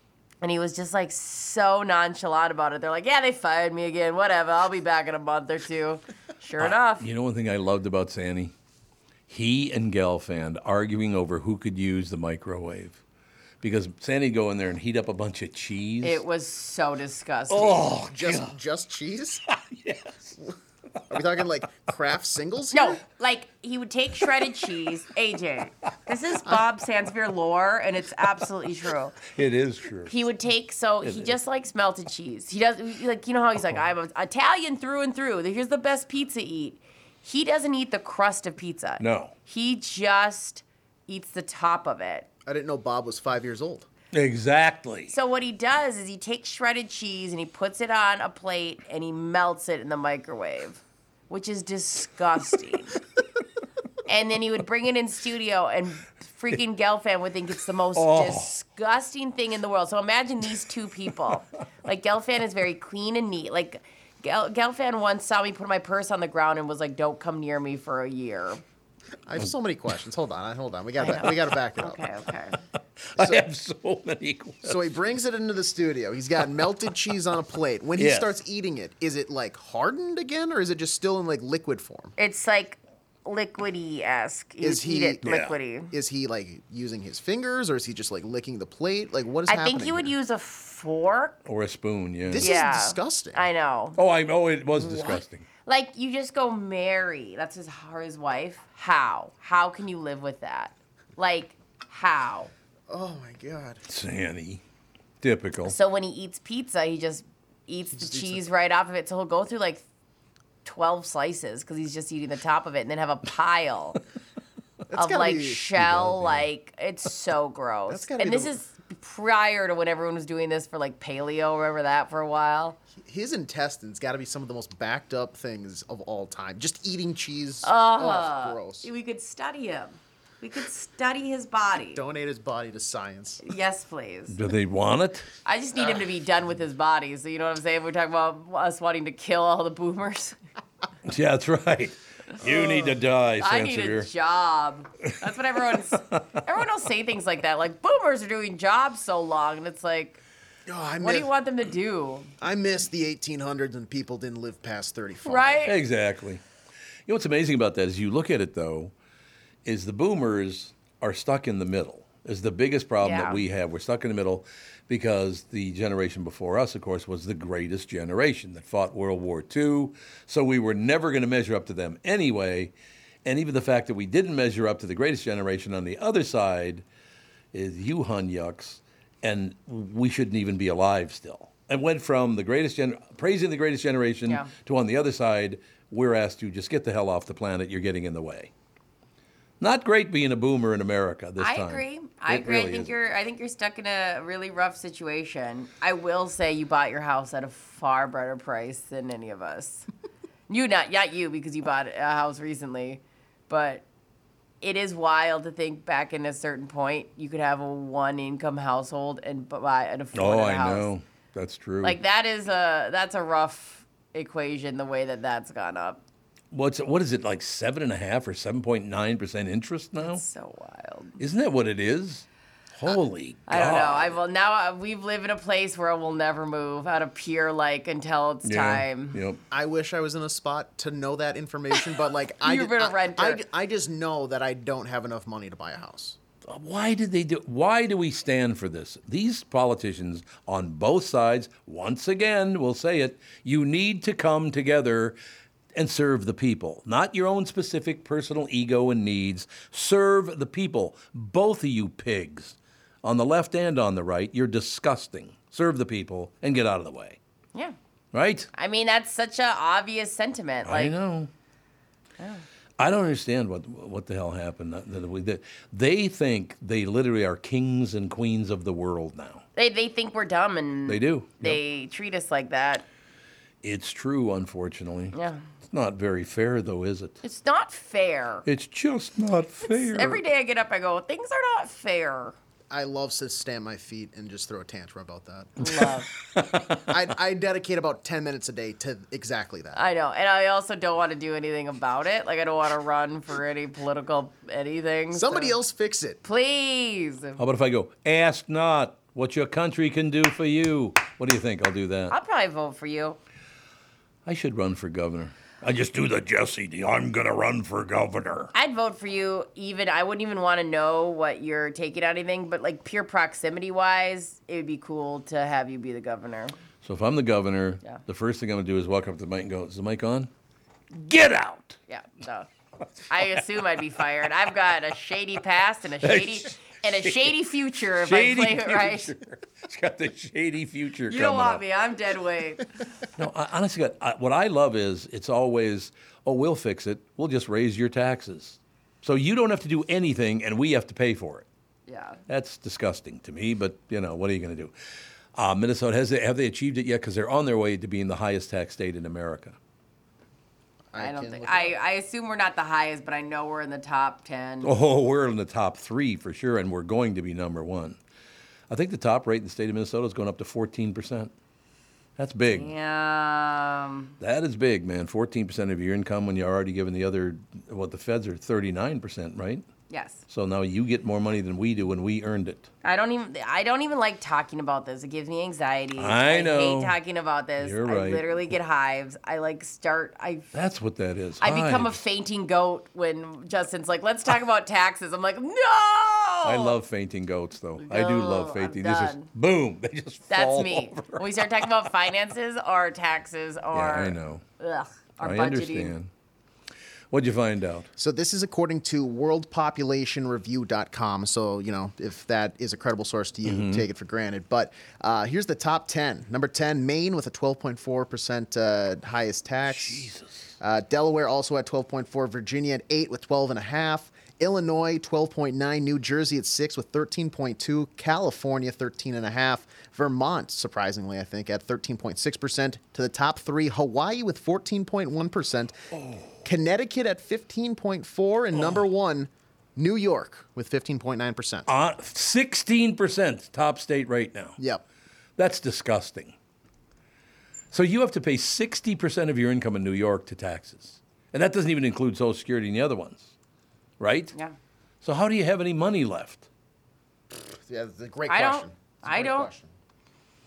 And he was just like so nonchalant about it. They're like, yeah, they fired me again. Whatever. I'll be back in a month or two. Sure enough. You know one thing I loved about Sandy? He and Gelfand arguing over who could use the microwave. Because Sandy'd go in there and heat up a bunch of cheese. It was so disgusting. Oh, just just cheese? yes. Are we talking like craft singles? No, like he would take shredded cheese. AJ, this is Bob Sansevier lore, and it's absolutely true. it is true. He would take so It he is. Uh-huh. just likes melted cheese. He does he- like you know how he's like I'm Italian through and through. Here's the best pizza to eat. He doesn't eat the crust of pizza. No. He just eats the top of it. I didn't know Bob was five years old. Exactly. So what he does is he takes shredded cheese and he puts it on a plate and he melts it in the microwave, which is disgusting. and then he would bring it in studio and freaking Gelfand would think it's the most Oh. disgusting thing in the world. So imagine these two people. Like Gelfand is very clean and neat. Like Gel- Gelfand once saw me put my purse on the ground and was like, "Don't come near me for a year." I have so many questions. Hold on, hold on. We got I to know. we got to back it up. Okay, okay. I have so many questions. So he brings it into the studio. He's got melted cheese on a plate. When he Yes. starts eating it, is it like hardened again, or is it just still in like liquid form? It's like liquidy esque. Is he eat it liquidy? Is he like using his fingers, or is he just like licking the plate? Like what is I happening? think you would use a fork. Or a spoon, yeah. This Yeah. is disgusting. I know. Oh, I oh it was disgusting. Like you just go marry. That's his her his wife. How? How can you live with that? Like how? Oh my god. Sandy. Typical. So when he eats pizza, he just eats the cheese right off of it. So he'll go through like twelve slices because he's just eating the top of it, and then have a pile of gotta like be- shell. Like it's so gross. gotta And be this the- is prior to when everyone was doing this for like paleo. Remember that for a while. His intestines got to be some of the most backed up things of all time. Just eating cheese. Ugh. oh, gross. We could study him. We could study his body. Donate his body to science. Yes, please. Do they want it? I just need him to be done with his body. So you know what I'm saying? We're talking about us wanting to kill all the boomers. Yeah, that's right. You need to die, I need a Sansevier. job. That's what everyone's. everyone will say things like that, like boomers are doing jobs so long, and it's like, Oh, I what do miss- you want them to do? I miss the 1800s and people didn't live past 35. Right? Exactly. You know what's amazing about that is you look at it though, is the boomers are stuck in the middle. is the biggest problem that Yeah. we have. We're stuck in the middle because the generation before us, of course, was the greatest generation that fought World War II. So we were never going to measure up to them anyway. And even the fact that we didn't measure up to the greatest generation on the other side is you hun yucks, and we shouldn't even be alive still. And went from the greatest gen- praising the greatest generation Yeah. to on the other side, we're asked to just get the hell off the planet. You're getting in the way. Not great being a boomer in America this I time. agree. I It agree. really I think is. you're. I think you're stuck in a really rough situation. I will say you bought your house at a far better price than any of us. you not not you because you bought a house recently, but it is wild to think back in a certain point you could have a one income household and bu- buy an affordable Oh, I house. know. That's true. Like that is a that's a rough equation the way that that's gone up. What's what is it like seven and a half or seven point nine percent interest now? That's so wild. Isn't that what it is? Holy I don't know. God. I will now. Uh, we live in a place where I will never move out of pure like until it's time. Yep. I wish I was in a spot to know that information, but like I, You've ju- been a I- renter. I, ju- I just know that I don't have enough money to buy a house. Why did they do? Why do we stand for this? These politicians on both sides, once again, will say it. You need to come together and serve the people, not your own specific personal ego and needs. Serve the people. Both of you pigs, on the left and on the right, you're disgusting. Serve the people and get out of the way. Yeah. Right? I mean, that's such an obvious sentiment. Like, I know. Oh. I don't understand what what the hell happened. That- that we- that- They think they literally are kings and queens of the world now. They they think we're dumb and They do. They treat us like that. It's true, unfortunately. Yeah. It's not very fair, though, is it? It's not fair. It's just not fair. Every day I get up, I go, things are not fair. I love to stamp my feet and just throw a tantrum about that. Love. I, I dedicate about 10 minutes a day to exactly that. I know, and I also don't want to do anything about it. Like, I don't want to run for any political anything. so- Somebody else fix it. please. How about if I go, ask not what your country can do for you? What do you think? I'll do that. I'll probably vote for you. I should run for governor. I just do the Jesse D. I'm going to run for governor. I'd vote for you even I wouldn't even want to know what you're taking on anything, but like pure proximity wise, it would be cool to have you be the governor. So if I'm the governor, Yeah. the first thing I'm going to do is walk up to the mic and go, is the mic on? Get out! Yeah. So I assume I'd be fired. I've got a shady past and a shady and a shady future if shady I play it right. future. It's got the shady future You coming don't want up. me, I'm dead weight. No, I, honestly, God, I, what I love is it's always, oh, we'll fix it. We'll just raise your taxes. So you don't have to do anything and we have to pay for it. Yeah. That's disgusting to me, but you know, what are you going to do? Uh, Minnesota, has they, have they achieved it yet? Because they're on their way to being the highest tax state in America. I, don't think I, I assume we're not the highest, but I know we're in the top ten. Oh, we're in the top three for sure, and we're going to be number one. I think the top rate in the state of Minnesota is going up to 14%. That's big. Damn. That is big, man. 14% of your income when you're already given the other, what the feds are 39%, right? Yes. So now you get more money than we do, and we earned it. I don't even I don't even like talking about this. It gives me anxiety. I know. hate talking about this. You're I right. literally get hives. I like start I That's what that is. I become a Hives. fainting goat when Justin's like, "Let's talk about taxes." I'm like, "No!" I love fainting goats, though. I do No, love I'm fainting. This is done. boom. They just That's fall me. over. When we start talking about finances or taxes or I know. Ugh, our I budgeting. understand. What'd you find out? So this is according to worldpopulationreview.com. So, you know, if that is a credible source to you, Mhm. take it for granted. But uh, here's the top 10. Number 10, Maine with a 12.4% uh, highest tax. Jesus. Uh, Delaware also at 12.4, Virginia at 8 with 12.5. Illinois 12.9, New Jersey at 6 with 13.2, California 13.5, Vermont surprisingly I think at 13.6% to the top 3, Hawaii with 14.1%, Connecticut at 15.4 Oh. and number 1 New York with 15.9%. Uh, 16% top state rate now. Yep. That's disgusting. So you have to pay 60% of your income in New York to taxes. And that doesn't even include Social Security and the other ones, right? Yeah. So how do you have any money left? Yeah, that's a great I question. don't. I don't.